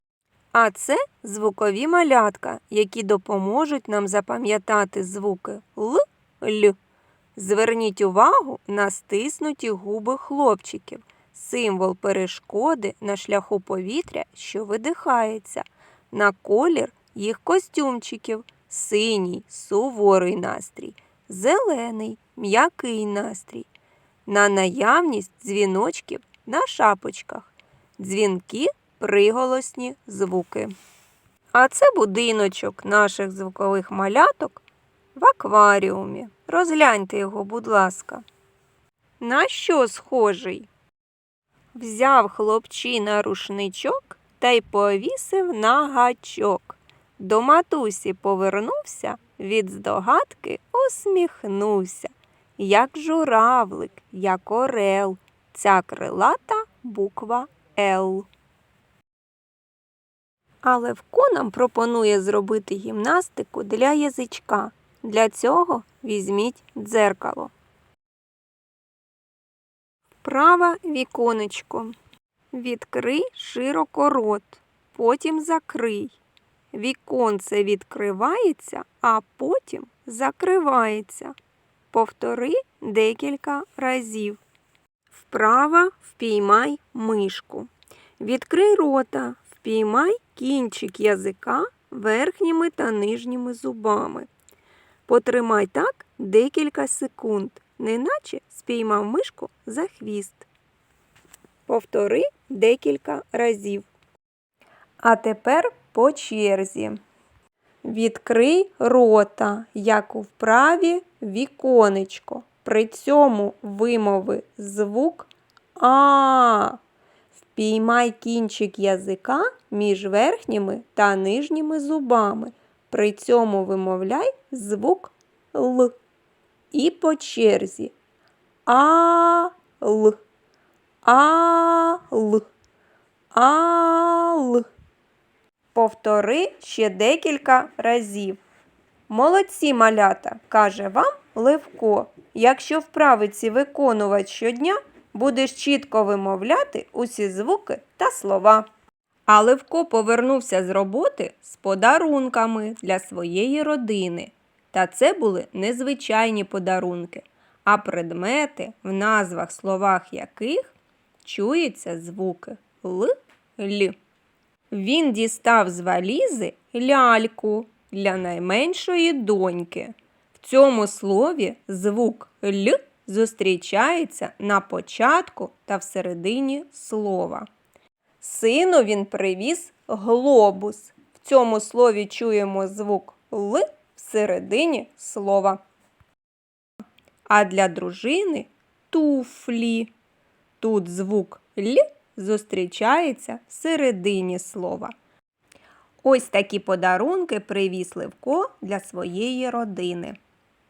А це звукові малятка, які допоможуть нам запам'ятати звуки Л, Л. Зверніть увагу на стиснуті губи хлопчиків, символ перешкоди на шляху повітря, що видихається, на колір їх костюмчиків, синій суворий настрій, зелений м'який настрій, на наявність дзвіночків на шапочках, дзвінки приголосні звуки. А це будиночок наших звукових маляток в акваріумі. Розгляньте його, будь ласка. На що схожий? Взяв хлопчина рушничок та й повісив на гачок. До матусі повернувся, від здогадки усміхнувся. Як журавлик, як орел, ця крилата буква Л. А Левко нам пропонує зробити гімнастику для язичка. Для цього візьміть дзеркало. Вправа віконечко. Відкрий широко рот, потім закрий. Віконце відкривається, а потім закривається. Повтори декілька разів. Вправа впіймай мишку. Відкрий рота, впіймай кінчик язика верхніми та нижніми зубами. Потримай так декілька секунд, неначе спіймав мишку за хвіст. Повтори декілька разів. А тепер по черзі. Відкрий рота, як у вправі віконечко. При цьому вимови звук А. Впіймай кінчик язика між верхніми та нижніми зубами. При цьому вимовляй звук Л. І по черзі. А-Л. А-Л. А-Л. Повтори ще декілька разів. Молодці малята, каже вам Левко. Якщо вправи ці виконувати щодня, будеш чітко вимовляти усі звуки та слова. А Левко повернувся з роботи з подарунками для своєї родини. Та це були незвичайні подарунки, а предмети, в назвах словах яких чуються звуки Л, Л. Він дістав з валізи ляльку для найменшої доньки. В цьому слові звук Л зустрічається на початку та всередині слова. Сину він привіз глобус. В цьому слові чуємо звук Л всередині слова. А для дружини туфлі. Тут звук Л зустрічається всередині слова. Ось такі подарунки привіз Левко для своєї родини.